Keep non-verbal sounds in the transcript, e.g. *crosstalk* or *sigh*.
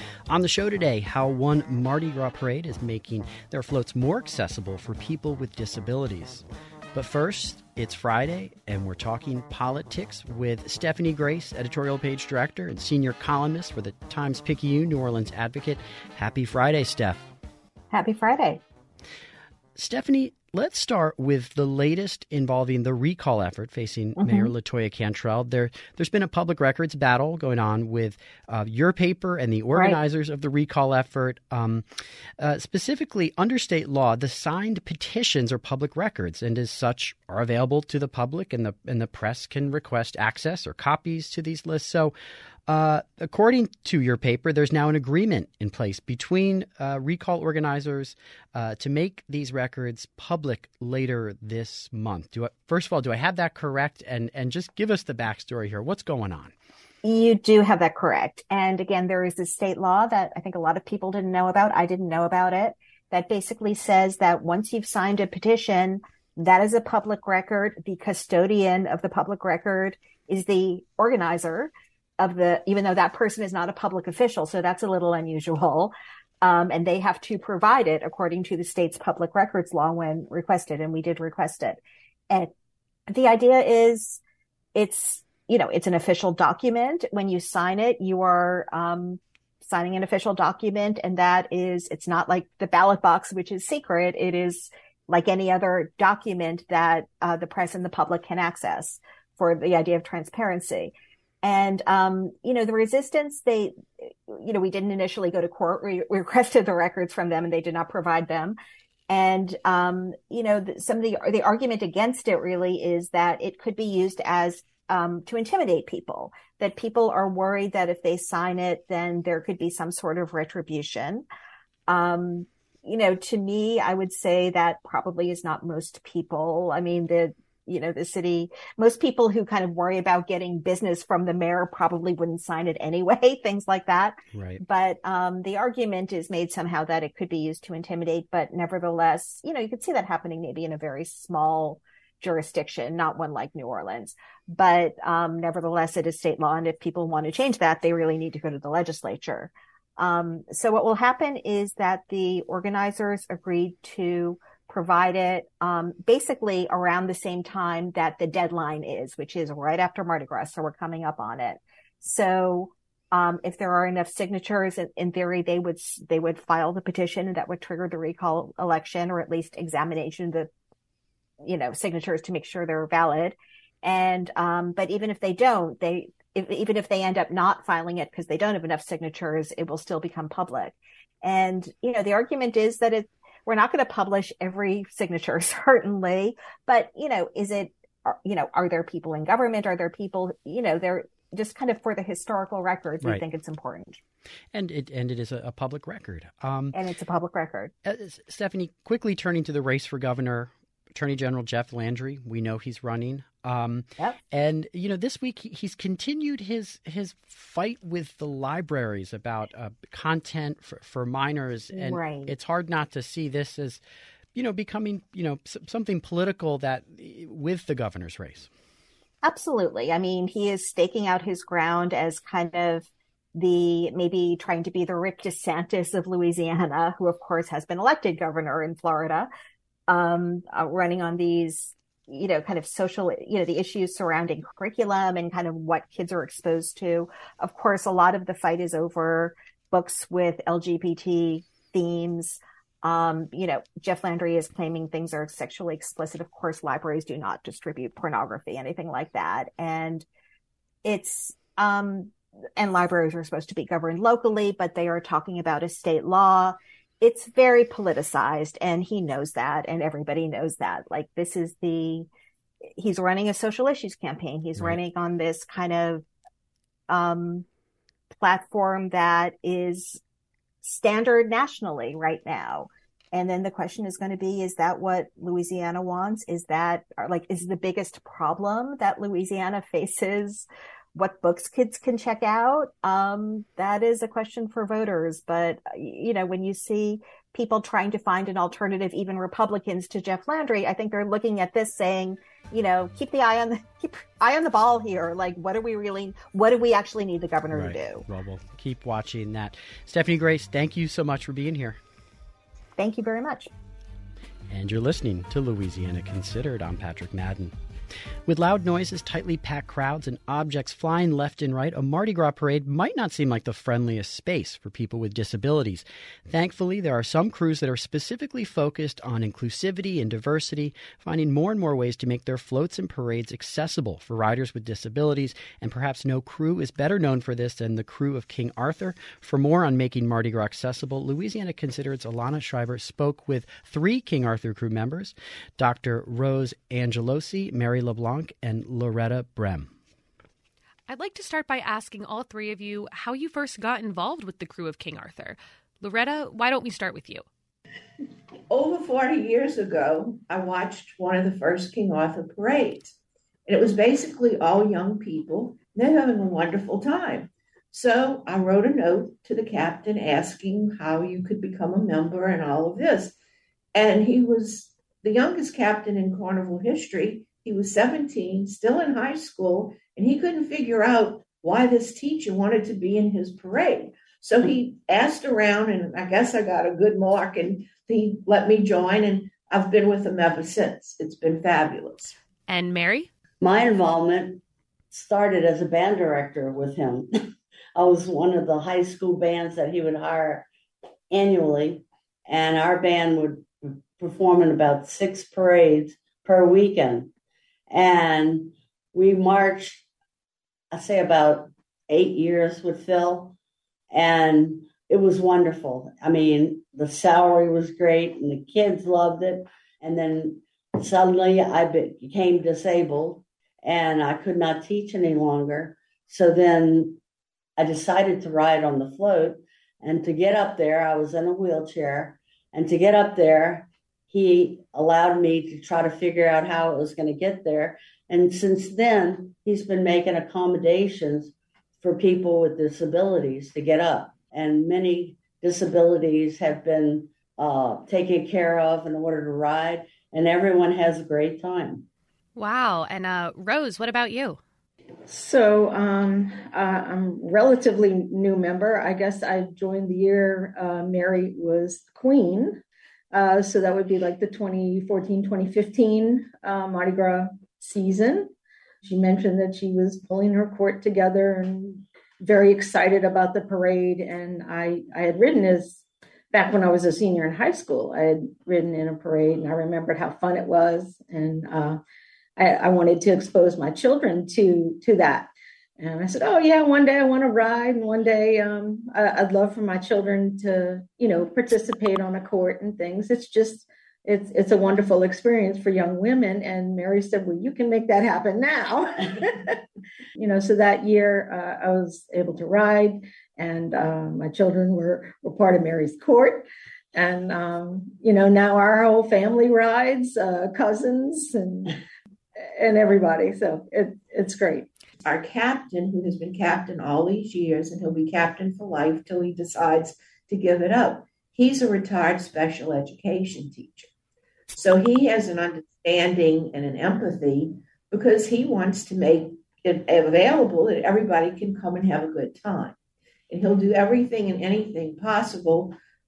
On the show today, how one Mardi Gras parade is making their floats more accessible for people with disabilities. But first, it's Friday, and we're talking politics with Stephanie Grace, editorial page director and senior columnist for the Times Picayune New Orleans Advocate. Happy Friday, Steph. Happy Friday. Stephanie, Let's start with the latest involving the recall effort facing mm-hmm. Mayor Latoya Cantrell. There, there's been a public records battle going on with uh, your paper and the organizers right. of the recall effort. Um, uh, specifically, under state law, the signed petitions are public records, and as such, are available to the public, and the and the press can request access or copies to these lists. So, uh, according to your paper, there's now an agreement in place between uh, recall organizers uh, to make these records public later this month. Do I, first of all, do I have that correct? And and just give us the backstory here. What's going on? You do have that correct. And again, there is a state law that I think a lot of people didn't know about. I didn't know about it. That basically says that once you've signed a petition, that is a public record. The custodian of the public record is the organizer of the, even though that person is not a public official. So that's a little unusual. Um, and they have to provide it according to the state's public records law when requested. And we did request it. And the idea is it's, you know, it's an official document. When you sign it, you are, um, signing an official document. And that is, it's not like the ballot box, which is secret. It is like any other document that uh, the press and the public can access for the idea of transparency. And, um, you know, the resistance, they, you know, we didn't initially go to court. We, *laughs* requested the records from them and they did not provide them. And, um, you know, the, some of the, the argument against it really is that it could be used as, um, to intimidate people, that people are worried that if they sign it, then there could be some sort of retribution. Um, you know, to me, I would say that probably is not most people. I mean, the, you know, the city, most people who kind of worry about getting business from the mayor probably wouldn't sign it *laughs* anyway, things like that. Right. But, um, the argument is made somehow that it could be used to intimidate, but nevertheless, you know, you could see that happening maybe in a very small jurisdiction, not one like New Orleans. But, um, nevertheless, it is state law. And if people want to change that, they really need to go to the legislature. Um, so what will happen is that the organizers agreed to provide it um, basically around the same time that the deadline is, which is right after Mardi Gras. So we're coming up on it. So um, if there are enough signatures, in, theory, they would they would file the petition that would trigger the recall election, or at least examination of the you know signatures to make sure they're valid. And um, but even if they don't, they if, even if they end up not filing it because they don't have enough signatures, it will still become public. And you know the argument is that it we're not going to publish every signature, *laughs* certainly, but you know, is it, you know, are there people in government? Are there people, you know, they're just kind of for the historical records, we right. think it's important. And it and it is a, a public record. Um, and it's a public record. Uh, Stephanie, quickly turning to the race for governor, Attorney General Jeff Landry, we know he's running. Um, yep. And you know, this week he's continued his his fight with the libraries about uh, content for, for minors, and right. it's hard not to see this as you know becoming you know something political that with the governor's race. Absolutely. I mean, he is staking out his ground as kind of the maybe trying to be the Rick DeSantis of Louisiana, who of course has been elected governor in Florida, um, uh, running on these you know, kind of social, you know, the issues surrounding curriculum and kind of what kids are exposed to. Of course, a lot of the fight is over books with LGBT themes. Um, you know, Jeff Landry is claiming things are sexually explicit. Of course, libraries do not distribute pornography, anything like that. And it's, um, and libraries are supposed to be governed locally, but they are talking about a state law it's very politicized and he knows that and everybody knows that. Like this is the, he's running a social issues campaign. He's right. running on this kind of, um, platform that is standard nationally right now. And then the question is going to be, is that what Louisiana wants? Is that like, is the biggest problem that Louisiana *laughs* faces what books kids can check out, um, that is a question for voters. But, you know, when you see people trying to find an alternative, even Republicans to Jeff Landry, I think they're looking at this saying, you know, keep the eye on the *laughs* keep eye on the ball here. Like, what are we really? What do we actually need the governor right. to do? Well, we'll keep watching that. Stephanie Grace, thank you so much for being here. Thank you very much. And you're listening to Louisiana Considered. I'm Patrick Madden. With loud noises, tightly packed crowds, and objects flying left and right, a Mardi Gras parade might not seem like the friendliest space for people with disabilities. Thankfully, there are some crews that are specifically focused on inclusivity and diversity, finding more and more ways to make their floats and parades accessible for riders with disabilities, and perhaps no crew is better known for this than the Krewe of King Arthur. For more on making Mardi Gras accessible, Louisiana Considered's Alana Schreiber spoke with three King Arthur crew members Dr. Rose Angelosi, Mary LeBlanc, and Loretta Brem. I'd like to start by asking all three of you how you first got involved with the Krewe of King Arthur. Loretta, why don't we start with you? Over 40 years ago, I watched one of the first King Arthur parades. And it was basically all young people. They're having a wonderful time. So I wrote a note to the captain asking how you could become a member and all of this. And he was the youngest captain in carnival history. He was 17, still in high school, and he couldn't figure out why this teacher wanted to be in his parade. So he asked around, and I guess I got a good mark, and he let me join, and I've been with him ever since. It's been fabulous. And Mary? My involvement started as a band director with him. *laughs* I was one of the high school bands that he would hire annually, and our band would perform in about six parades per weekend. And we marched, I say about eight years with Phil, and it was wonderful. I mean, the salary was great, and the kids loved it. And then suddenly I became disabled, and I could not teach any longer. So then I decided to ride on the float. And to get up there, I was in a wheelchair. And to get up there, he allowed me to try to figure out how it was going to get there. And since then, he's been making accommodations for people with disabilities to get up. And many disabilities have been uh, taken care of in order to ride, and everyone has a great time. Wow. And uh, Rose, what about you? So um, uh, I'm relatively new member. I guess I joined the year uh, Mary was queen. Uh, so that would be like the 2014, 2015 uh, Mardi Gras season. She mentioned that she was pulling her court together and very excited about the parade. And I, I had ridden as back when I was a senior in high school, I had ridden in a parade and I remembered how fun it was. And uh, I, I wanted to expose my children to, to that. And I said, "Oh yeah, one day I want to ride, and one day um, I, would love for my children to, you know, participate on a court and things. It's just, it's it's a wonderful experience for young women." And Mary said, "Well, you can make that happen now." *laughs* you know, so that year uh, I was able to ride, and uh, my children were were part of Mary's court. And um, you know, now our whole family rides, uh, cousins and and everybody. So it, it's great our captain, who has been captain all these years, and he'll be captain for life till he decides to give it up. He's a retired special education teacher. So he has an understanding and an empathy because he wants to make it available that everybody can come and have a good time. And he'll do everything and anything possible